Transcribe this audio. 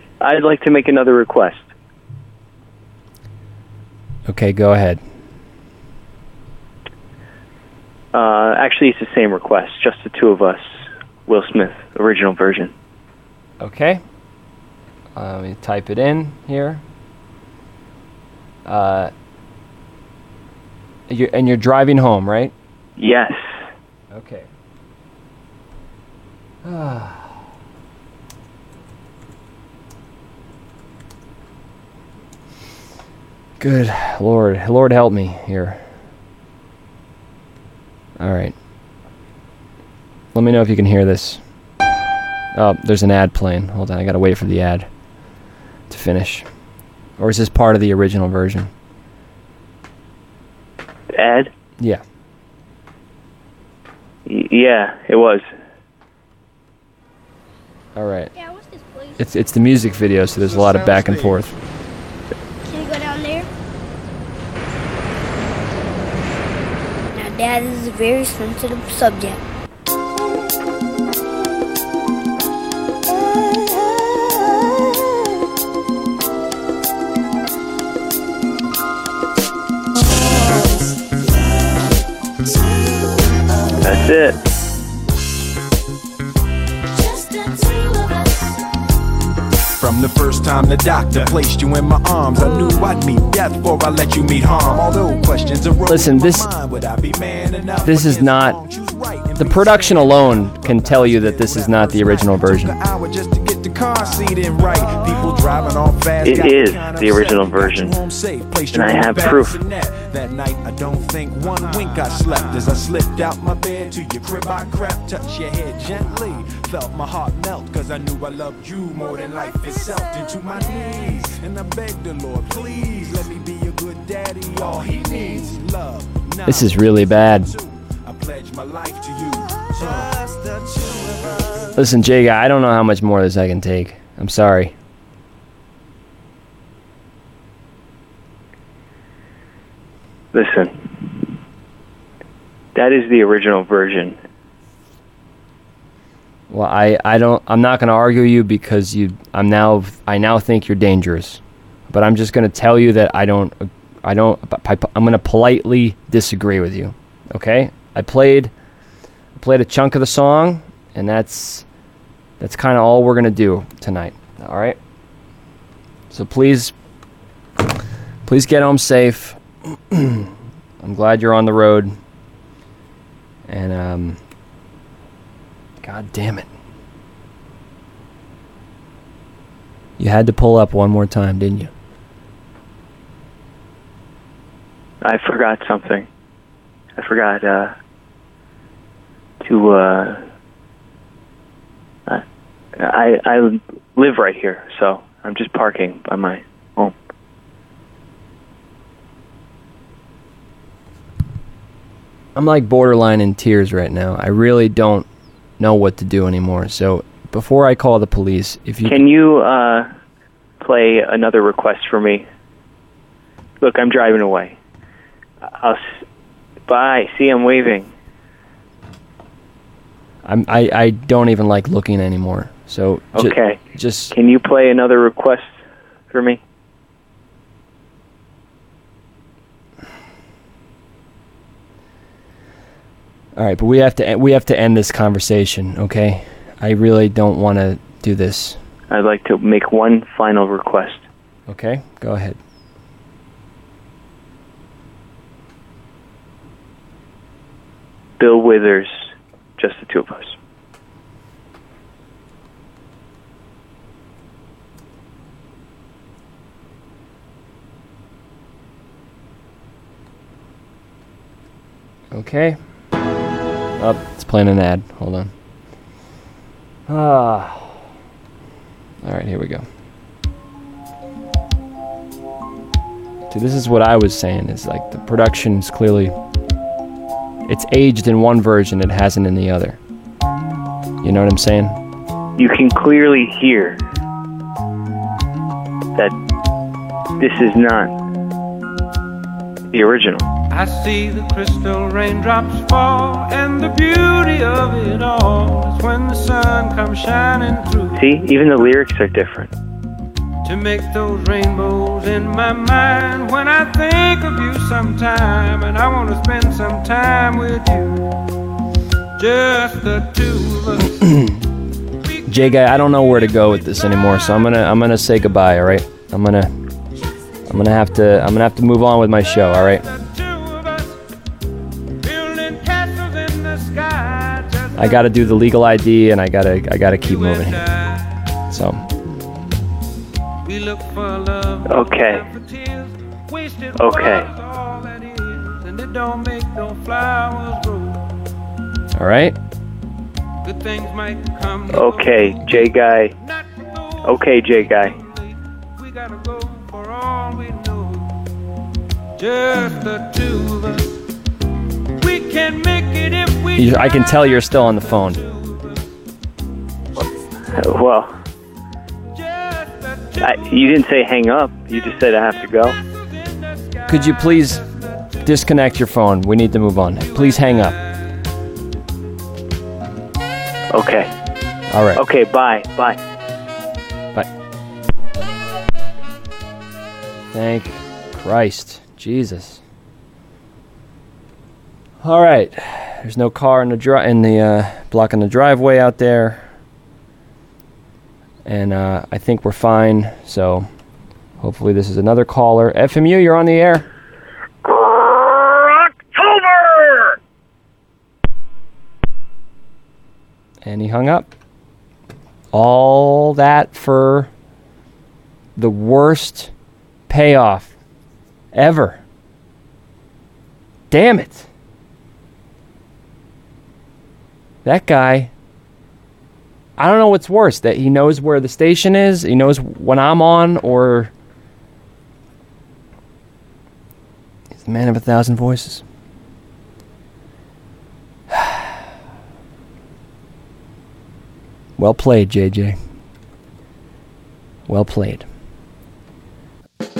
I'd like to make another request. Okay, go ahead. Uh, actually, it's the same request, just the two of us. Will Smith, original version. Okay. Uh, let me type it in here. Uh, you're, and you're driving home, right? Yes. Okay. Good Lord. Lord help me here. All right. Let me know if you can hear this. Oh, there's an ad playing. Hold on. I got to wait for the ad to finish. Or is this part of the original version? Ed? Yeah. Y- yeah, it was. All right. Yeah, what's this place? It's it's the music video, so there's a lot of back and forth. Can you go down there? Now, Dad, this is a very sensitive subject. That's it. From the first time the doctor placed you in my arms, I knew I'd meet death before I let you meet harm. Although questions arose, Listen, in my this- mind, would I be man enough this is against not- wrong? Choose right and the be production sad. alone can tell you that this is not the original version. Took an hour just to get the car seat in right. People driving on fast It got is kinda the original upset. Got you version. home safe, placed And you I in have the back proof. of the net. That night I don't think one wink I slept as I slipped out my bed to your crib I crept, touched your head gently, felt my heart melt cause I knew I loved you more than life itself. Into my knees and I begged the Lord, please let me be a good daddy. All he needs is love. This is really bad. I pledge my life to you. Just the two of us. Listen, Jay guy, I don't know how much more of this I can take. I'm sorry. Listen. That is the original version. Well, I, I don't I'm not going to argue you because you I'm now I now think you're dangerous. But I'm just going to tell you that I don't I don't I, am going to politely disagree with you. Okay? I played I played a chunk of the song and that's that's kind of all we're going to do tonight. All right? So please please get home safe. I'm glad you're on the road. And um God damn it. You had to pull up one more time, didn't you? I forgot something. I forgot uh, to. Uh, I, I I live right here, so I'm just parking by my home. I'm like borderline in tears right now. I really don't know what to do anymore. So before I call the police, if you Can you uh, play another request for me? Look, I'm driving away. I'll s- bye. See, I'm waving. I'm, I I don't even like looking anymore. So ju- Okay. just Can you play another request for me? All right, but we have to we have to end this conversation, okay? I really don't want to do this. I'd like to make one final request. Okay, go ahead. Bill Withers, just the two of us. Okay. Oh, it's playing an ad. Hold on. Ah. All right, here we go. So this is what I was saying is like the production is clearly it's aged in one version, it hasn't in the other. You know what I'm saying? You can clearly hear that this is not the original. I see the crystal raindrops fall, and the beauty of it all is when the sun comes shining through See, even the lyrics are different. to make those rainbows in my mind. When I think of you sometime, and I want to spend some time with you, just the two of us. Jay guy, I don't know where to go with this anymore, so I'm gonna I'm gonna say goodbye. All right, I'm gonna I'm gonna have to I'm gonna have to move on with my show. All right, The two of us building castles in the sky. Just I gotta do the legal ID and I gotta I gotta keep moving here. So We look for love. Okay. look for tears, wasted Okay. words, all that is, and it don't make no flowers grow. all right, Good things might come. to Okay, J Guy. those, not for those Okay, J Guy. We gotta go for all we know. Just the two of us. We can make it if we. you, I can try. tell you're still on the phone. Well, Just the two I, you didn't say hang up. You just said I have to go. castles in the sky. Could you please disconnect your phone? We need to move on. Please hang up. Okay. All right. Okay, bye. Bye. Bye. Thank Christ. Jesus. All right. There's no car in the dri- in the uh, blocking the driveway out there. And uh, I think we're fine. So hopefully this is another caller. FMU, you're on the air. October! And he hung up. All that for the worst payoff ever. Damn it. That guy, I don't know what's worse that he knows where the station is, he knows when I'm on, or he's the man of a thousand voices. Well played, JJ. Well played.